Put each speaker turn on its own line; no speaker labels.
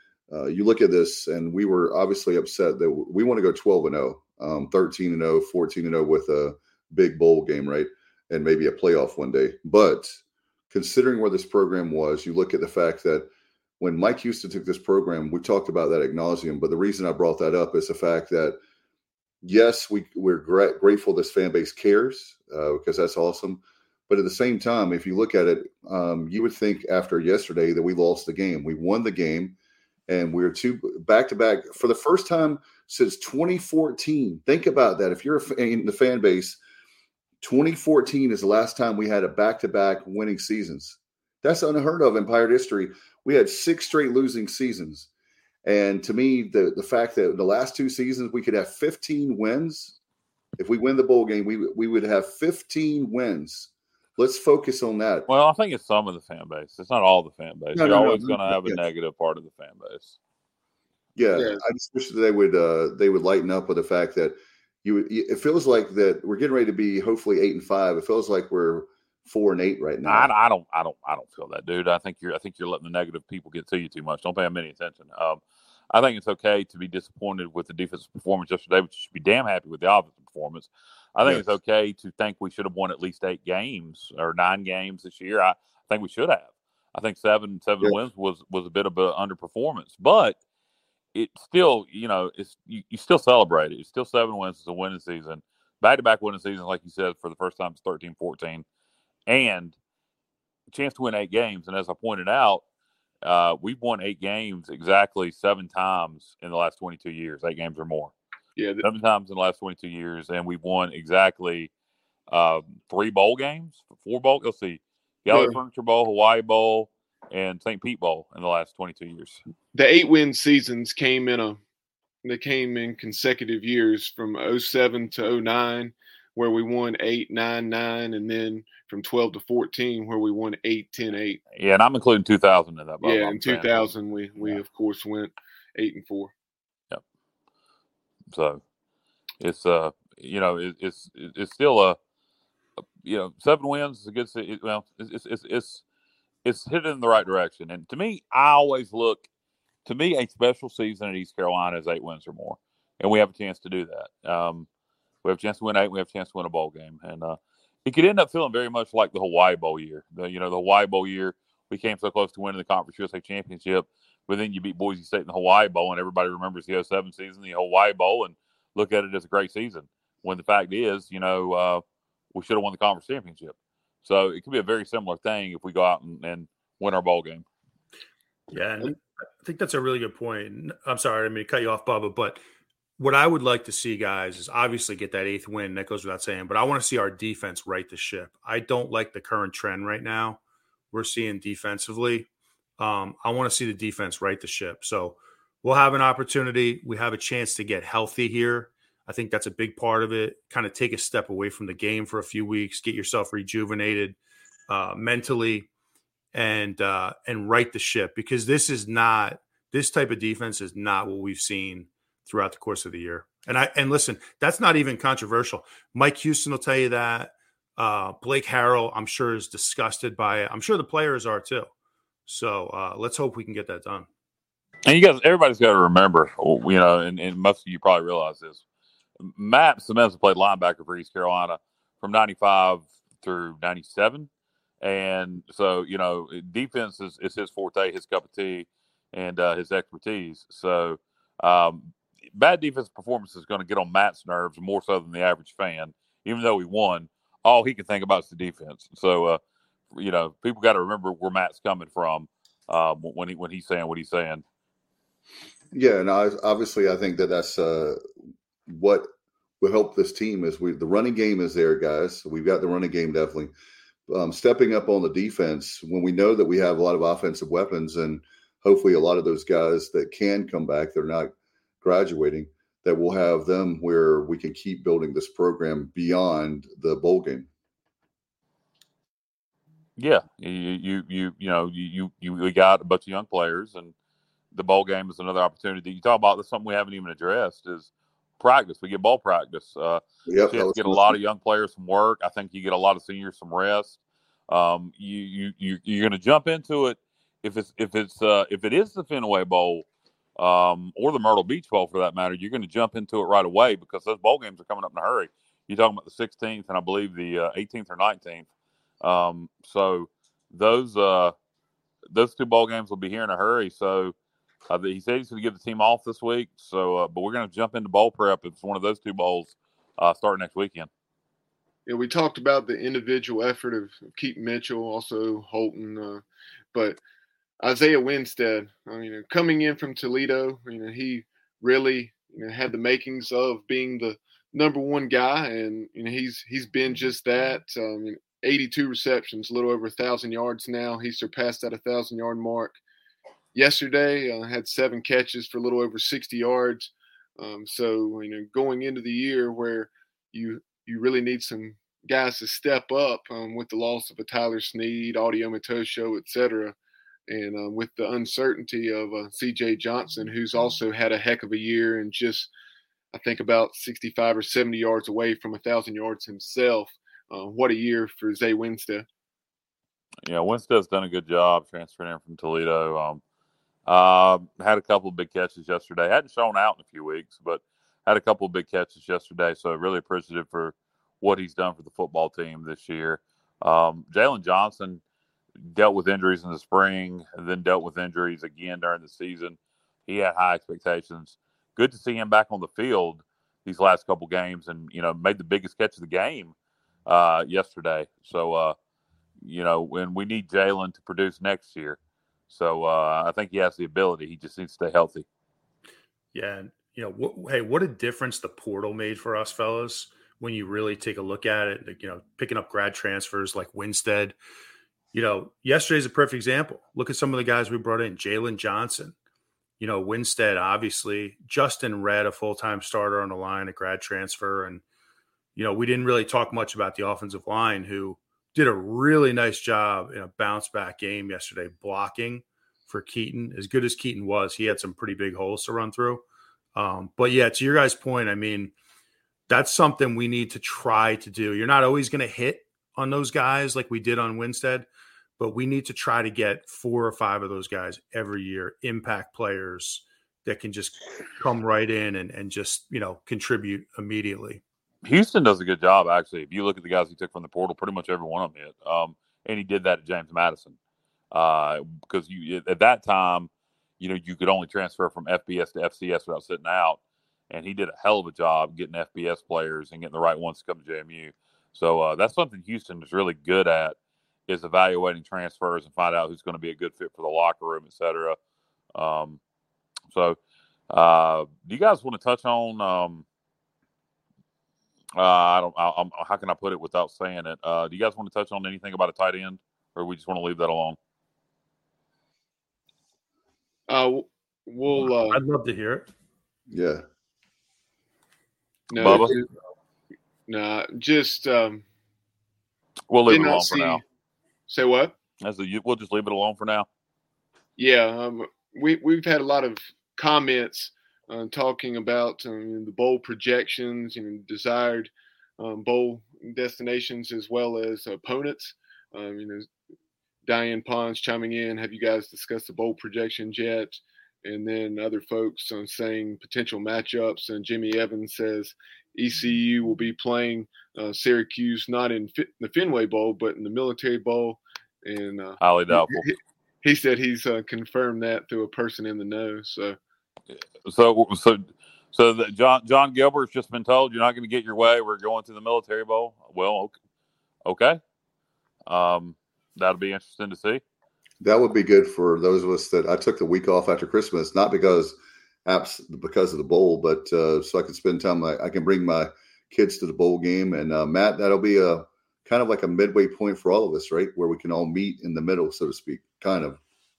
uh, you look at this, and we were obviously upset that we want to go 12 and 0, um, 13 and 0, 14 and 0 with a big bowl game, right? And maybe a playoff one day. But considering where this program was, you look at the fact that when Mike Houston took this program, we talked about that at nauseum. But the reason I brought that up is the fact that yes, we we're gra- grateful this fan base cares uh, because that's awesome. But at the same time, if you look at it, um, you would think after yesterday that we lost the game. We won the game, and we are two back to back for the first time since 2014. Think about that. If you're in the fan base, 2014 is the last time we had a back-to-back winning seasons. That's unheard of in Pirate history. We had six straight losing seasons. And to me, the, the fact that the last two seasons we could have 15 wins, if we win the bowl game, we we would have 15 wins. Let's focus on that.
Well, I think it's some of the fan base. It's not all the fan base. No, You're no, always no, going to have a negative part of the fan base.
Yeah, yeah, I just wish that they would uh, they would lighten up with the fact that you it feels like that we're getting ready to be hopefully eight and five. It feels like we're four and eight right now.
I, I, don't, I don't, I don't feel that, dude. I think you're, I think you're letting the negative people get to you too much. Don't pay them any attention. Um, I think it's okay to be disappointed with the defensive performance yesterday, but you should be damn happy with the offensive performance. I think yes. it's okay to think we should have won at least eight games or nine games this year. I, think we should have. I think seven seven yes. wins was was a bit of an underperformance, but it still, you know, it's you, you still celebrate it. It's still seven wins. It's a winning season. back to back winning seasons, like you said, for the first time it's 13 14, and a chance to win eight games. And as I pointed out, uh, we've won eight games exactly seven times in the last 22 years, eight games or more.
Yeah,
seven times in the last 22 years, and we've won exactly uh, three bowl games, four bowl. Let's see, Gallery yeah. Furniture Bowl, Hawaii Bowl, and St. Pete Bowl in the last 22 years.
The eight win seasons came in a they came in consecutive years from 07 to 09 where we won 8 9 9 and then from 12 to 14 where we won 8 10 8
yeah and i'm including 2000 in that
yeah in 2000 we we yeah. of course went 8 and 4
yep so it's uh you know it, it's it's still a, a, you know seven wins is a good it, well it's it's it's it's hit in the right direction and to me i always look to me a special season at east carolina is eight wins or more and we have a chance to do that um we have a chance to win eight. We have a chance to win a bowl game, and uh, it could end up feeling very much like the Hawaii Bowl year. The you know the Hawaii Bowl year, we came so close to winning the Conference USA Championship, but then you beat Boise State in the Hawaii Bowl, and everybody remembers the 07 season, the Hawaii Bowl, and look at it as a great season. When the fact is, you know, uh, we should have won the conference championship. So it could be a very similar thing if we go out and, and win our bowl game.
Yeah, I think that's a really good point. I'm sorry, I mean to cut you off, Bubba, but what I would like to see, guys, is obviously get that eighth win. That goes without saying, but I want to see our defense right the ship. I don't like the current trend right now. We're seeing defensively. Um, I want to see the defense right the ship. So we'll have an opportunity. We have a chance to get healthy here. I think that's a big part of it. Kind of take a step away from the game for a few weeks, get yourself rejuvenated uh, mentally, and uh, and right the ship because this is not this type of defense is not what we've seen throughout the course of the year. And I and listen, that's not even controversial. Mike Houston will tell you that. Uh, Blake Harrell, I'm sure, is disgusted by it. I'm sure the players are too. So uh, let's hope we can get that done.
And you guys, everybody's got to remember, you know, and, and most of you probably realize this. Matt Semez played linebacker for East Carolina from 95 through 97. And so, you know, defense is, is his forte, his cup of tea, and uh, his expertise. So, um, bad defense performance is going to get on Matt's nerves more so than the average fan. Even though he won, all he can think about is the defense. So, uh, you know, people got to remember where Matt's coming from um, when he when he's saying what he's saying.
Yeah, and I, obviously, I think that that's uh, what will help this team is we the running game is there, guys. We've got the running game definitely. Um, stepping up on the defense when we know that we have a lot of offensive weapons and hopefully a lot of those guys that can come back, they're not graduating that we'll have them where we can keep building this program beyond the bowl game.
Yeah, you you you you know you you we got a bunch of young players, and the bowl game is another opportunity. You talk about that's something we haven't even addressed is practice. We get ball practice. Uh,
yep,
get a lot of young players some work. I think you get a lot of seniors some rest. Um, you you you you're going to jump into it if it's if it's uh, if it is the Fenway Bowl um, or the Myrtle Beach Bowl for that matter, you're going to jump into it right away because those bowl games are coming up in a hurry. You're talking about the 16th and I believe the uh, 18th or 19th. Um, so those uh, those two ball games will be here in a hurry. So uh, he said he's going to give the team off this week. So, uh, but we're going to jump into bowl prep. It's one of those two bowls uh, starting next weekend.
Yeah, we talked about the individual effort of, Keaton Mitchell, also Holton, uh, but Isaiah Winstead, uh, you know, coming in from Toledo, you know, he really you know, had the makings of being the number one guy, and you know, he's he's been just that. Um, 82 receptions, a little over a thousand yards now. He surpassed that a thousand yard mark yesterday. Uh, had seven catches for a little over 60 yards. Um, so you know, going into the year where you you really need some guys to step up um, with the loss of a Tyler Snead, Audie Omotosho, et cetera and uh, with the uncertainty of uh, C.J. Johnson, who's also had a heck of a year and just I think about 65 or 70 yards away from a thousand yards himself. Uh, what a year for Zay Winstead.
Yeah, Winstead's done a good job transferring in from Toledo. Um, uh, had a couple of big catches yesterday. Hadn't shown out in a few weeks, but had a couple of big catches yesterday. So really appreciative for what he's done for the football team this year. Um, Jalen Johnson dealt with injuries in the spring, then dealt with injuries again during the season. He had high expectations. Good to see him back on the field. these last couple games, and you know made the biggest catch of the game uh, yesterday. So uh, you know when we need Jalen to produce next year, so uh, I think he has the ability. He just needs to stay healthy.
Yeah, and you know, what, hey, what a difference the portal made for us, fellas. When you really take a look at it, like, you know, picking up grad transfers like Winstead. You know, yesterday's a perfect example. Look at some of the guys we brought in: Jalen Johnson, you know, Winstead, obviously, Justin Red, a full time starter on the line, a grad transfer. And, you know, we didn't really talk much about the offensive line, who did a really nice job in a bounce back game yesterday, blocking for Keaton. As good as Keaton was, he had some pretty big holes to run through. Um, but yeah, to your guys' point, I mean, that's something we need to try to do. You're not always going to hit on those guys like we did on Winstead, but we need to try to get four or five of those guys every year, impact players that can just come right in and, and just, you know, contribute immediately.
Houston does a good job, actually. If you look at the guys he took from the portal, pretty much every one of them hit. Um, and he did that at James Madison. Uh, because you at that time, you know, you could only transfer from FBS to FCS without sitting out. And he did a hell of a job getting FBS players and getting the right ones to come to JMU. So uh, that's something Houston is really good at is evaluating transfers and find out who's going to be a good fit for the locker room, et cetera. Um, so, uh, do you guys want to touch on? Um, uh, I don't. I, I'm, how can I put it without saying it? Uh, do you guys want to touch on anything about a tight end, or we just want to leave that alone?
Uh, we'll. Uh,
I'd love to hear it.
Yeah.
No,
Bubba?
just, nah, just um,
We'll leave it
not
alone for now.
Say what?
As a, we'll just leave it alone for now.
Yeah, um, we we've had a lot of comments uh, talking about um, the bowl projections and desired um, bowl destinations as well as opponents. Um, you know, Diane Pons chiming in. Have you guys discussed the bowl projections yet? And then other folks um, saying potential matchups. And Jimmy Evans says ECU will be playing uh, Syracuse not in the Fenway Bowl, but in the Military Bowl. And uh,
Highly doubtful.
he, he said he's uh, confirmed that through a person in the know. So
So, so, so that Jon Jon Gilbert's just been told you're not going to get your way. We're going to the military bowl. Well, okay, okay. Um, that'll be interesting to see.
That would be good for those of us that I took the week off after Christmas, not because apps because of the bowl, but uh, so I can spend time. I, I can bring my kids to the bowl game, and uh, Matt, that'll be a kind of like a midway point for all of us, right, where we can all meet in the middle, so to speak. Kind of.